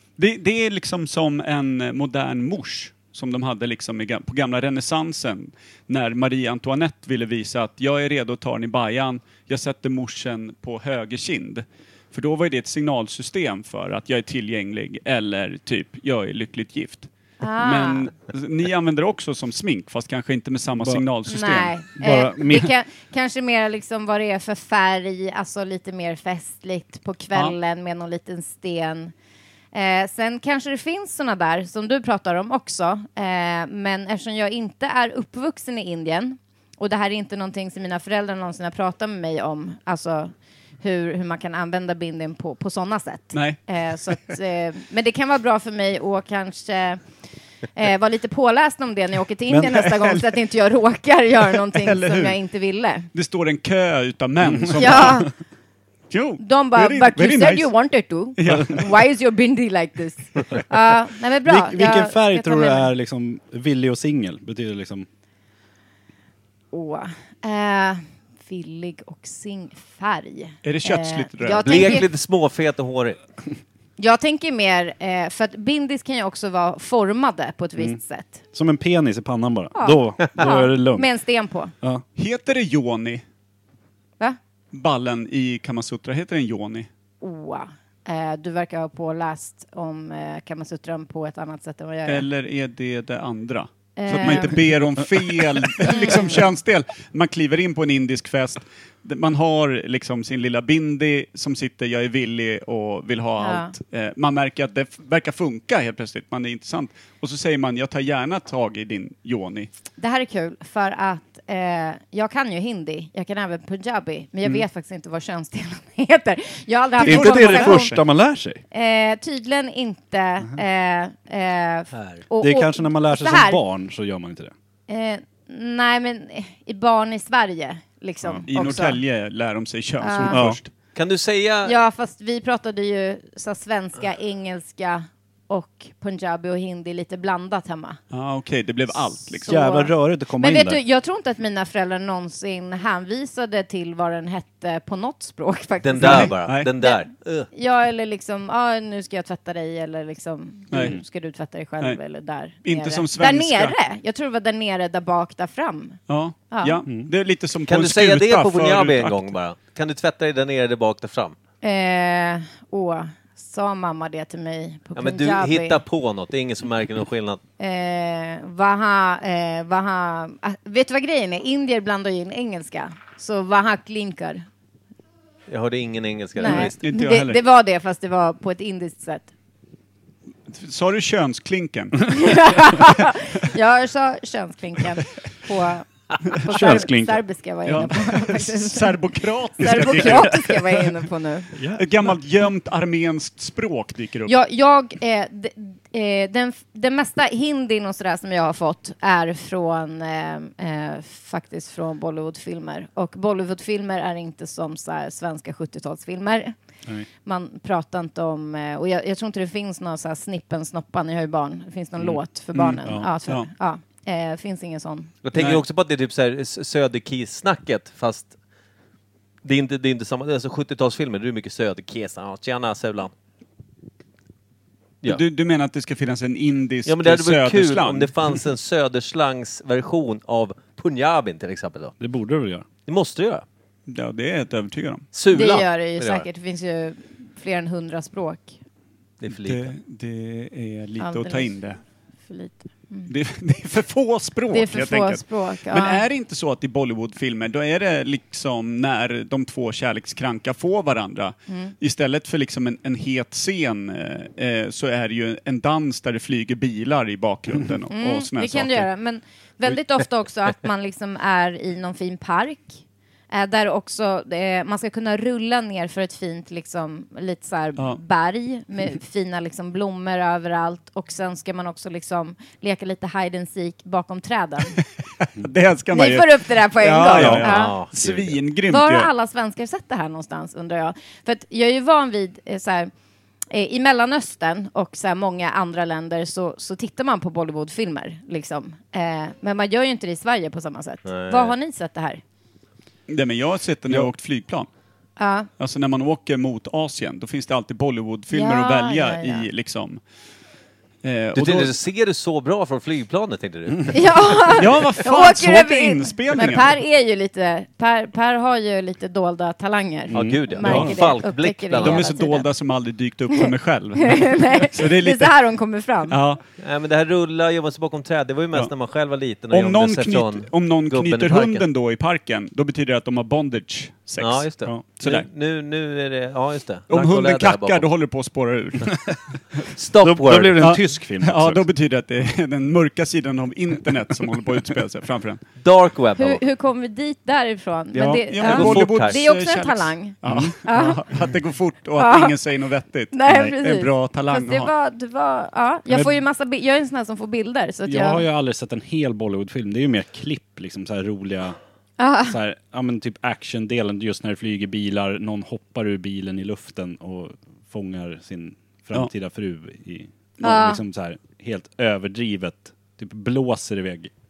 Det, det är liksom som en modern mors som de hade liksom i, ga- på gamla renässansen när Marie Antoinette ville visa att jag är redo att ta den i bajan, jag sätter morsen på höger kind. För då var ju det ett signalsystem för att jag är tillgänglig eller typ jag är lyckligt gift. Ah. Men ni använder det också som smink fast kanske inte med samma Bara- signalsystem. Nej, Bara eh, min- det kan, kanske mer liksom vad det är för färg, alltså lite mer festligt på kvällen med någon liten sten. Eh, sen kanske det finns såna där som du pratar om också, eh, men eftersom jag inte är uppvuxen i Indien och det här är inte någonting som mina föräldrar någonsin har pratat med mig om, alltså hur, hur man kan använda bindin på, på sådana sätt. Nej. Eh, så att, eh, men det kan vara bra för mig att kanske eh, vara lite påläst om det när jag åker till Indien nästa gång så att inte jag råkar göra någonting som Eller hur? jag inte ville. Det står en kö utav män som Ja, Jo, de very- bara, but you very said nice." you wanted to. Ja. Why is your bindi like this? Ja, nej men bra. Vil- vilken Jag färg ska ta tror du med mig. är liksom villig och singel? Betyder liksom... Åh, eh, villig och sing färg. Är det köttsligt Eh, röd? jag Blek, tänker- lite småfet och hårig. Jag tänker mer, eh, för att bindis kan ju också vara formade på ett visst sätt. Som en penis i pannan bara. Då, Mm. då är det lugnt. Med en sten på. Ja. Heter det Joni? Va? ballen i Kamasutra, heter den Joni? Åh. Eh, du verkar ha påläst om eh, Kamasutran på ett annat sätt än vad jag gör. Eh, Eller är det det andra? Så att man inte ber om fel liksom könsdel. Man kliver in på en indisk fest, man har liksom sin lilla bindi som sitter, jag är villig och vill ha Ja. allt. Eh, Man märker att det f- verkar funka helt plötsligt, man är intressant. Och så säger man, jag tar gärna tag i din yoni. Det här är kul för att eh, jag kan ju hindi, jag kan även punjabi, men jag vet faktiskt inte vad könsdelen heter. Jag har aldrig haft Är en Mm. inte det det konversation- första man lär sig? Eh, tydligen inte. Eh, eh, Här. och- Det är och- kanske när man lär sig så som här. barn så gör man inte det. Eh, nej, men eh, i barn i Sverige liksom. I också. Norrtälje lär de sig könsord Ja. först. Kan du säga... Ja, fast vi pratade ju så här, svenska, engelska och punjabi och hindi lite blandat hemma. Ah, Okej, det blev allt liksom. Så- Jävla rörigt att komma Men in vet där. du, jag tror inte att mina föräldrar någonsin hänvisade till vad den hette på något språk faktiskt. Den där Nej, bara. nej. Den där. Ugh. Ja, eller liksom, ah, nu ska jag tvätta dig, eller liksom, Nej. nu ska du tvätta dig själv, Nej. eller där Inte nere. som svenska. Där nere! Jag tror det var där nere, där bak, där fram. Ja, Ja. ja. Mm. det är lite som på Kan en du säga det skuta på punjabi en förut- gång bara? Kan du tvätta dig där nere, där bak, där fram? Eh, åh, sa mamma det till mig på Ja, men du punjabi? hittar på något. Det är ingen som märker någon skillnad. Eh, vaha, eh, vaha, ah, vet du vad grejen är? Indier blandar ju in engelska. Så vaha klinkar. Jag hörde ingen engelska. Nej, Visst. inte jag det, heller. det var det, fast det var på ett indiskt sätt. Sa du könsklinken? Jag sa könsklinken på, på Könsklinken. serbiska var jag Ja. inne på. faktiskt. Serbokratiska klinken. Serbokratiska var jag inne på nu. Ett gammalt gömt armenskt språk dyker upp. Jag, jag, eh, d, eh, den, f- den mesta hindin och sådär som jag har fått är från eh, eh, faktiskt från Bollywoodfilmer. Och Bollywoodfilmer är inte som så här, svenska 70-talsfilmer. Nej. Man pratar inte om, eh, och jag, jag tror inte det finns någon så här snippen, snoppan, jag har ju barn. Det finns någon låt för barnen. ja, ja, så, Mm. ja. ja. Eh, finns ingen sån. Jag tänker Nej. också på att det är typ så här s- Söderkis-snacket fast det är inte, det är inte samma. Alltså 70-talsfilmer, det är mycket Söderkis. Ja, tjena Sula. Ja. Du, du menar att det ska finnas en indisk Ja men det hade varit kul söderslang? om det fanns en Söderslangsversion av punjabin till exempel då. Det borde du väl göra? Det måste du göra. Ja, det är jag helt övertygad om. Sula. Det gör det ju vill jag säkert. Det finns ju fler än hundra språk. Det är för lite. Det, det är lite att Alldeles. ta in det. För lite. Det, det är för få språk Det är för helt få enkelt. språk. Ja. Men är det inte så att i Bollywoodfilmer, då är det liksom när de två kärlekskranka får varandra. Mm. Istället för liksom en, en het scen eh, eh, så är det ju en dans där det flyger bilar i bakgrunden och, och såna här Mm. det kan saker. du göra, men väldigt ofta också att man liksom är i någon fin park. eh, Där också eh, man ska kunna rulla ner för ett fint liksom, lite så här Ja. berg med fina liksom, blommor överallt och sen ska man också liksom, leka lite hide and seek bakom träden. Det ska man Ni ju. får upp det där på en Ja, gång. ja, ja. Ja. Ja, gud, ja. Svingrymt Var har ju. alla svenskar sett det här någonstans undrar jag? För att jag är ju van vid eh, så här, eh, i Mellanöstern och så här, många andra länder så, så tittar man på Bollywoodfilmer. Liksom. Eh, men man gör ju inte det i Sverige på samma sätt. Nej. Var har ni sett det här? Nej, men jag har sett det när jag har åkt flygplan. Ja. Alltså när man åker mot Asien, då finns det alltid Bollywoodfilmer Ja, att välja ja, ja. i liksom. Eh, Du och då, Mm. tänkte, ser du så bra från flygplanet tänkte du? Ja, ja, vad jag fan, såg över du in- inspelningen? Men Per är ju lite, Per, per har ju lite dolda talanger. Mm. Ja, gud ja. Märker ja. det, Falkblick upptäcker det bland De annat. är hela så tiden. dolda som aldrig dykt upp för mig själv. så det är Det är så lite... här hon kommer fram. Ja, Nej men det här rulla, gömma sig bakom träd, det var ju mest Ja. när man själv var liten och om gömde någon, sig från knyt, om någon gubben i knyter parken. hunden då i parken, då betyder det att de har bondage sex. Ja, just det. sådär. nu, nu, nu är det... Ja, just det. Om Blanco hunden Led där kackar, då bakom. håller det på att spåra ur. Stop Då, word. då blev det en Ja. tysk film. ja, också. då betyder det att det är den mörka sidan av internet som håller på att utspela sig framför en. Dark web. Hur, hur kom vi dit därifrån? Ja, det, ja, men det går Bolleboots, fort här. Mm. Det är också en eh, kärleks- talang. Ja. Att det går fort och att Ja. ingen säger något vettigt. Nej, Det är precis. en eh, bra talang Fast det att ha. var, det var, ja. Jag Men- får ju massa bi- jag är en sån här som får bilder. Så att Jag har jag, ju aldrig sett en hel Bollywoodfilm. Det är ju mer klipp, liksom så här roliga, Ah. så här, ja men typ actiondelen, just när det flyger bilar, någon hoppar ur bilen i luften och fångar sin framtida fru i, Ja. liksom så här, helt överdrivet, typ blåser iväg